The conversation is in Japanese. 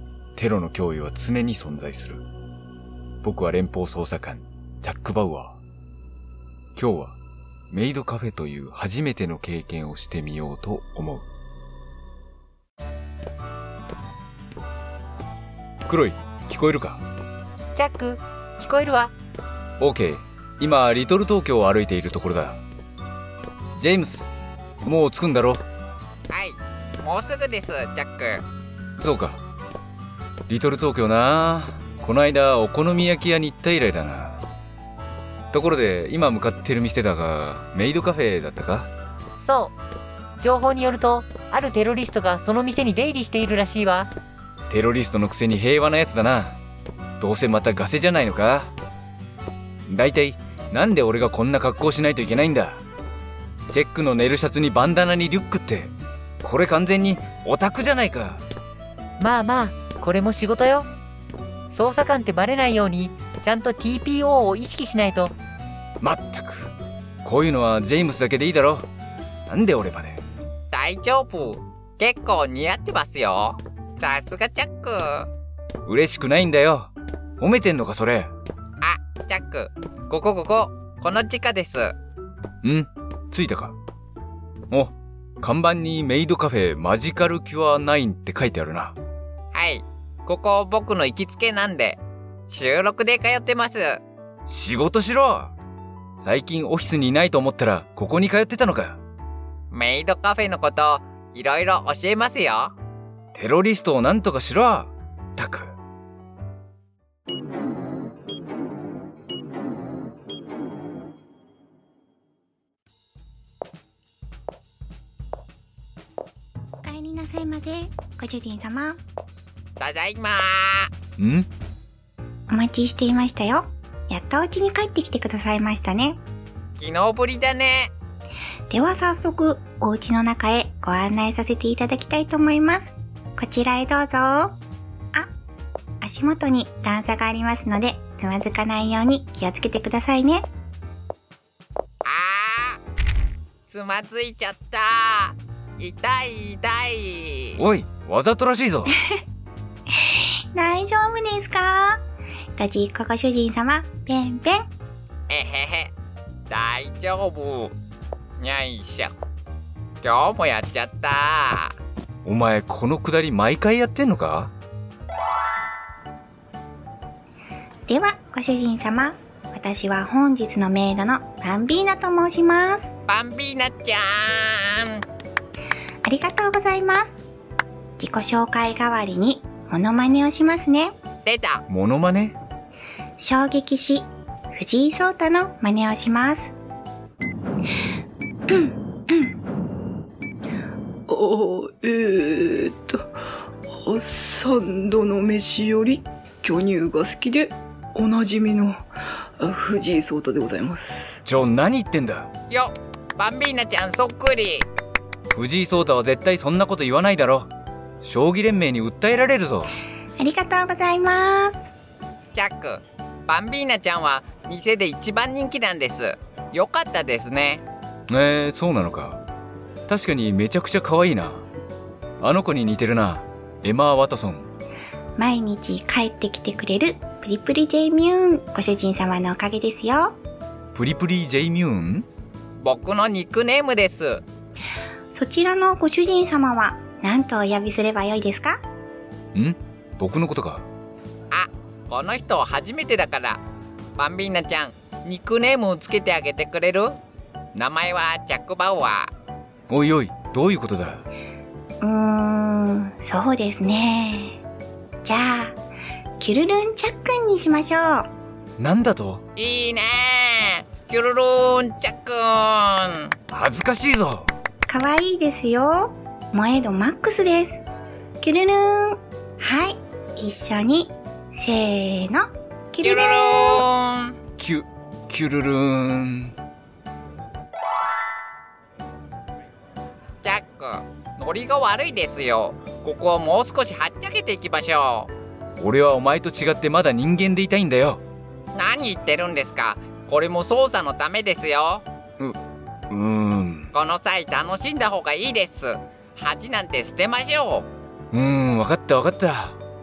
テロの脅威は常に存在する。僕は連邦捜査官、ジャック・バウアー。今日は、メイドカフェという初めての経験をしてみようと思う。黒い、聞こえるかジャック、聞こえるわ。 ?OK。今、リトル東京を歩いているところだ。ジェームス、もう着くんだろはいもうすぐですジャックそうか。リトル東京なこないだお好み焼き屋に行った以来だな。ところで、今向かってる店だが、メイドカフェだったかそう。情報によると、あるテロリストがその店に出入りしているらしいわ。テロリストのくせに平和なやつだな。どうせまたガセじゃないのかだいたい、なんで俺がこんな格好しないといけないんだチェックのネルシャツにバンダナにリュックって、これ完全にオタクじゃないか。まあまあ、これも仕事よ。捜査官ってバレないように、ちゃんと TPO を意識しないと。まったく。こういうのはジェームスだけでいいだろ。なんで俺まで。大丈夫結構似合ってますよさすがジャック嬉しくないんだよ。褒めてんのかそれ。ジャックこここここの地下ですうん着いたか。お、看板にメイドカフェマジカルキュアナインって書いてあるな。はいここ僕の行きつけなんで収録で通ってます仕事しろ最近オフィスにいないと思ったらここに通ってたのか。メイドカフェのこといろいろ教えますよテロリストをなんとかしろったく。お帰りなさいませご主人様ただいまんお待ちしていましたよやっとお家に帰ってきてくださいましたねー昨日ぶりだねでは早速お家の中へご案内させていただきたいと思いますこちらへどうぞあ足元に段差がありますのでつまずかないように気をつけてくださいねあーつまずいちゃった痛い痛いおい、わざとらしいぞ。大丈夫ですかご実家ご主人様ペンペンえへへ大丈夫にゃいしょ今日もやっちゃったお前このくだり毎回やってんのかではご主人様私は本日のメイドのバンビーナと申しますバンビーナちゃーんありがとうございます。自己紹介代わりに、モノマネをしますね。出たモノマネ衝撃し、藤井聡太の真似をします。おえー、っと三度の飯より巨乳が好きでおなじみのあ藤井聡太でございますちょ、何言ってんだよバンビーナちゃんそっくり藤井聡太は絶対そんなこと言わないだろ。将棋連盟に訴えられるぞ。ありがとうございます。ジャックバンビーナちゃんは店で一番人気なんですよかったですねえー、そうなのか。確かにめちゃくちゃ可愛いな。あの子に似てるな。エマー・ワトソン。毎日帰ってきてくれる、プリプリジェイミューン、ご主人様のおかげですよ。プリプリ・ジェイミューン僕のニックネームですそちらのご主人様は、何とお呼びすればよいですかん僕のことか。この人初めてだからバンビーナちゃんニックネームをつけてあげてくれる名前はジャック・バウアーおいおい、どういうことだうーん、そうですね。じゃあ、キュルルンチャックンにしましょう。なんだといいねーキュルルーンチャックーン恥ずかしいぞ可愛いですよ。萌え度マックスです。キュルルーン。はい。一緒に。せーの。キキュュルルルルーン。ーンキュ、キュルルーン。ジャックノリが悪いですよここをもう少しはっちゃけていきましょ俺はお前と違ってまだ人間でいたいんだよ。う何言ってるんですかこれも捜査のためですようーん。この際楽しんだ方がいいです恥なんて捨てましょうーん、わかったわかった。